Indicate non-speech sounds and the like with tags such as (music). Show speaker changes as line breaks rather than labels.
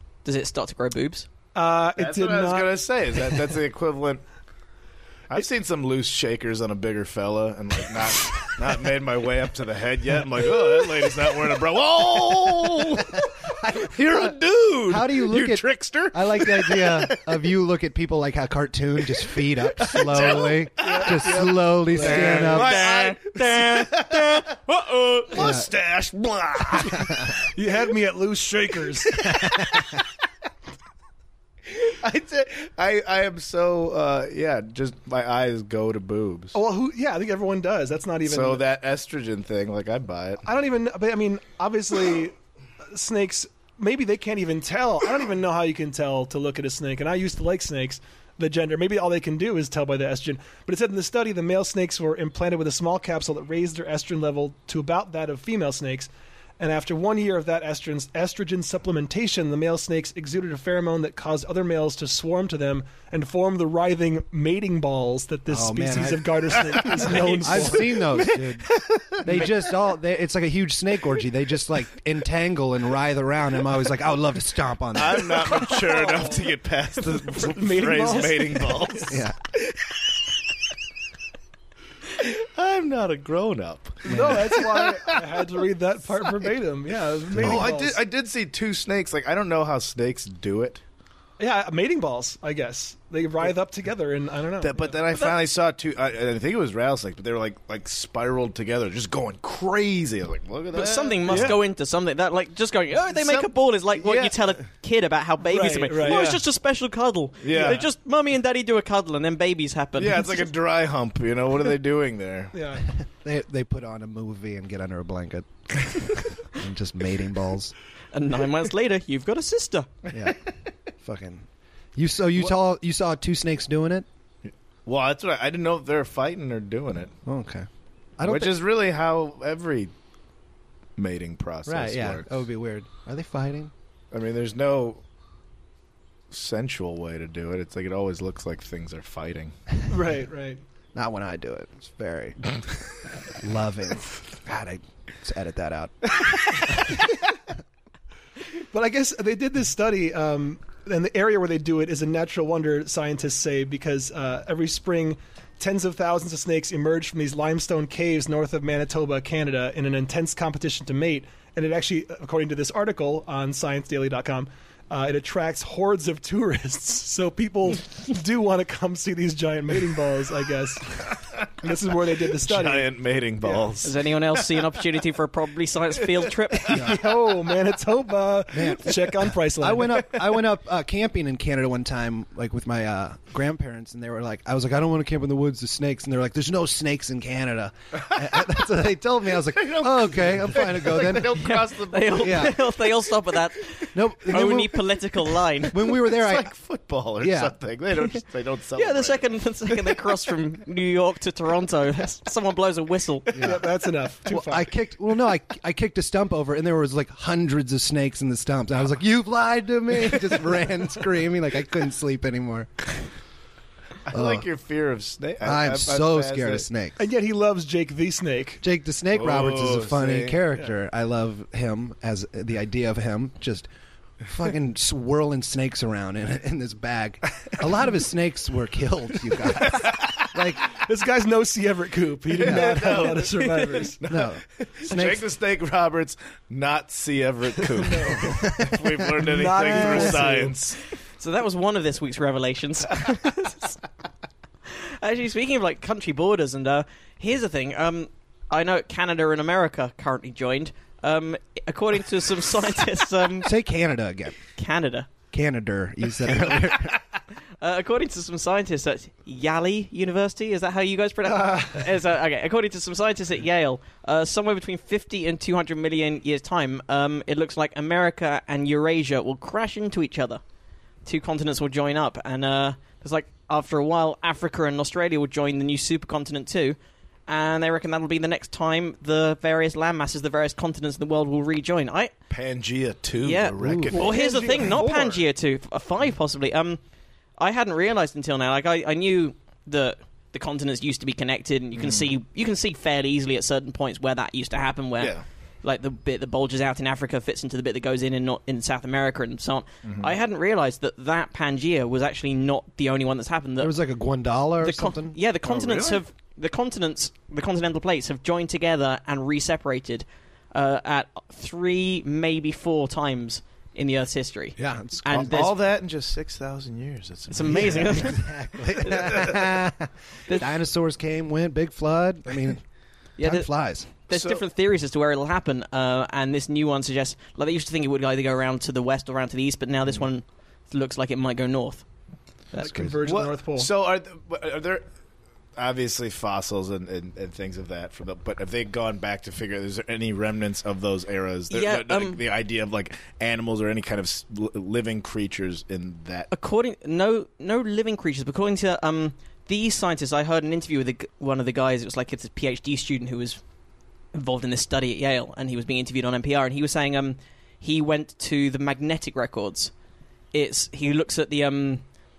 Does it start to grow boobs?
Uh,
That's
it did
what I was
not.
gonna say. Is that that's the equivalent? I've seen some loose shakers on a bigger fella, and like not not made my way up to the head yet. I'm like, oh, that lady's not wearing a bra. Whoa! You're a dude.
How do you look
you
at-
trickster?
I like the idea of you look at people like a cartoon, just feet
(laughs)
up slowly, just slowly stand up.
My
Uh-oh.
(laughs) eye- mustache. Blah.
You had me at loose shakers.
(laughs) I, t- I I am so uh, yeah. Just my eyes go to boobs.
Oh, well, who? Yeah, I think everyone does. That's not even.
so that estrogen thing, like I buy it.
I don't even. But I mean, obviously, snakes. Maybe they can't even tell. I don't even know how you can tell to look at a snake. And I used to like snakes. The gender. Maybe all they can do is tell by the estrogen. But it said in the study, the male snakes were implanted with a small capsule that raised their estrogen level to about that of female snakes. And after one year of that estrogen, estrogen supplementation, the male snakes exuded a pheromone that caused other males to swarm to them and form the writhing mating balls that this
Oh, man, (laughs)
species
I-
of garter snake is known for.
I've seen those,
(laughs)
dude. They just all, they, it's like a huge snake orgy. They just like entangle and writhe around. I'm always like, I would love to stomp on that.
I'm not (laughs) mature enough to get past the
Mating
phrase
balls?
mating balls.
Yeah.
I'm not a grown up. (laughs)
No, that's why I had to read that part verbatim. Yeah, it was mating
Oh, I
balls.
did. I did see two snakes. Like I don't know how snakes do it.
yeah, mating balls. I guess they writhe up together, and I don't know.
That, but then I finally saw two. I, I think it was rattlesnakes, but they were like like spiraled together, just going crazy. I was like, look at that.
But something must
yeah.
go into something that, like, just going, oh, they make
Uh, Some-
a ball is like what
yeah.
you tell a kid about how babies
Right,
are made.
right,
oh, it's
yeah.
just a special cuddle.
Yeah.
They just mummy and daddy do a cuddle, and then babies happen.
Yeah, it's like a dry hump. You know (laughs) what are they doing there?
yeah, (laughs)
They, they put on a movie and get under a
(laughs)
blanket and just mating balls.
(laughs) and nine months later, you've got a sister.
(laughs)
Yeah. Fucking. You so you saw you saw two snakes doing it?
Well, that's what I, I didn't know if they were fighting or doing it,
Oh, okay. I don't
which
think,
is really how every mating process
right. Yeah,
works.
that would be weird. Are they fighting?
I mean, there's no sensual way to do it. It's like it always looks like things are fighting.
right, right.
Not when I do it. It's
(laughs)
very loving. God, I let's edit that
(laughs)
out.
But I guess they did this study, um, and the area where they do it is a natural wonder, scientists say, because uh, every spring, tens of thousands of snakes emerge from these limestone caves north of Manitoba, Canada, in an intense competition to mate. And it actually, according to this article on ScienceDaily.com, uh, it attracts hordes of tourists. (laughs) So people do want to come see these giant mating balls, I guess. And this is where they did the study.
Giant mating balls.
Does anyone else see an opportunity for a probably science field trip?
Yo, Manitoba! Check on Priceline.
I went up. I went up uh, camping in Canada one time, like with my uh, grandparents, and they were like, "I was like, I don't want to camp in the woods. The snakes." And they're like, "There's no snakes in
(laughs)
Canada." And- and that's what they told me. I was like, oh, "Okay, I'm fine to
(laughs)
go then."
Don't cross
(laughs)
the
They all,
Yeah.
(laughs) they all, they all stop at that
Nope. And then
only
when, (laughs)
political line.
when we were there,
(laughs) It's
I,
like football or
Yeah.
something. They don't. They don't celebrate.
Yeah, the second the second they cross from New York to Toronto, (laughs) someone blows a whistle.
Yeah, that's enough. Too
well,
far.
I kicked. Well, no, I, I kicked a stump over, and there was like hundreds of snakes in the stumps. And I was like, "You've lied to me!" (laughs) Just ran screaming, like I couldn't sleep anymore.
I like your fear of snake. I-
I'm
I-
so
I'm fast
scared
at-
of snakes.
And yet he loves Jake the Snake.
Jake the Snake Roberts is
Oh,
a funny
see?
character. I love him as the idea of him just
(laughs)
fucking swirling snakes around in, in this bag. A lot of his snakes were killed, you guys. Like,
This guy's no C. Everett Koop. He did not have a lot of survivors.
no.
Jake
Snakes,
the Snake Roberts, not C. Everett Koop. If We've learned anything
Not
through
impressive.
science.
So that was one of this week's revelations. Actually, speaking of like country borders, and uh, here's the thing. Um, I know Canada and America currently joined. Um, according to some scientists, um,
say Canada again.
Canada.
Canada, you said earlier.
Uh, according to some scientists at Yale University, is that how you guys pronounce it? Is that- okay, according to some scientists at Yale, uh, somewhere between 50 and 200 million years' time, um, it looks like America and Eurasia will crash into each other. Two continents will join up, and uh, it's like after a while, Africa and Australia will join the new supercontinent too. And they reckon that'll be the next time the various land masses, the various continents in the world will rejoin. I
Pangea 2,
yeah.
I reckon.
Well, here's the
Pangea
thing: not
four.
Pangea two, f- uh, five possibly. Um, I hadn't realized until now. Like I, I knew that the continents used to be connected, and you can see you can see fairly easily at certain points where that used to happen. Where
Yeah.
like the bit that bulges out in Africa fits into the bit that goes in in, Nor- in South America and so on. I hadn't realized that that Pangea was actually not the only one that's happened. That
There was like a Guandala or
the con-
something. Oh,
yeah, the continents
really?
have the continents, the continental plates, have joined together and reseparated uh, at three, maybe four times in the Earth's history.
Yeah, it's
And
all,
there's-
all that in just six thousand years. That's
(laughs)
It's amazing.
Dinosaurs came, went, big flood. I mean,
(laughs) Yeah,
time
there-
flies.
There's
So-
different theories as to where it'll happen, uh, and this new one suggests like they used to think it would either go around to the west or around to the east, but now
Hmm.
this one looks like it might go north.
That converge at the
What-
North Pole.
So are th- but are there obviously fossils and, and, and things of that from the but have they gone back to figure is there any remnants of those eras There-
Yeah,
like, like,
um,
the idea of like animals or any kind of s- li- living creatures in that
According no no living creatures, but according to um these scientists, I heard an interview with the, g- one of the guys. It was like it's a PhD student who was involved in this study at Yale, and he was being interviewed on NPR, and he was saying um he went to the magnetic records. It's he looks at the um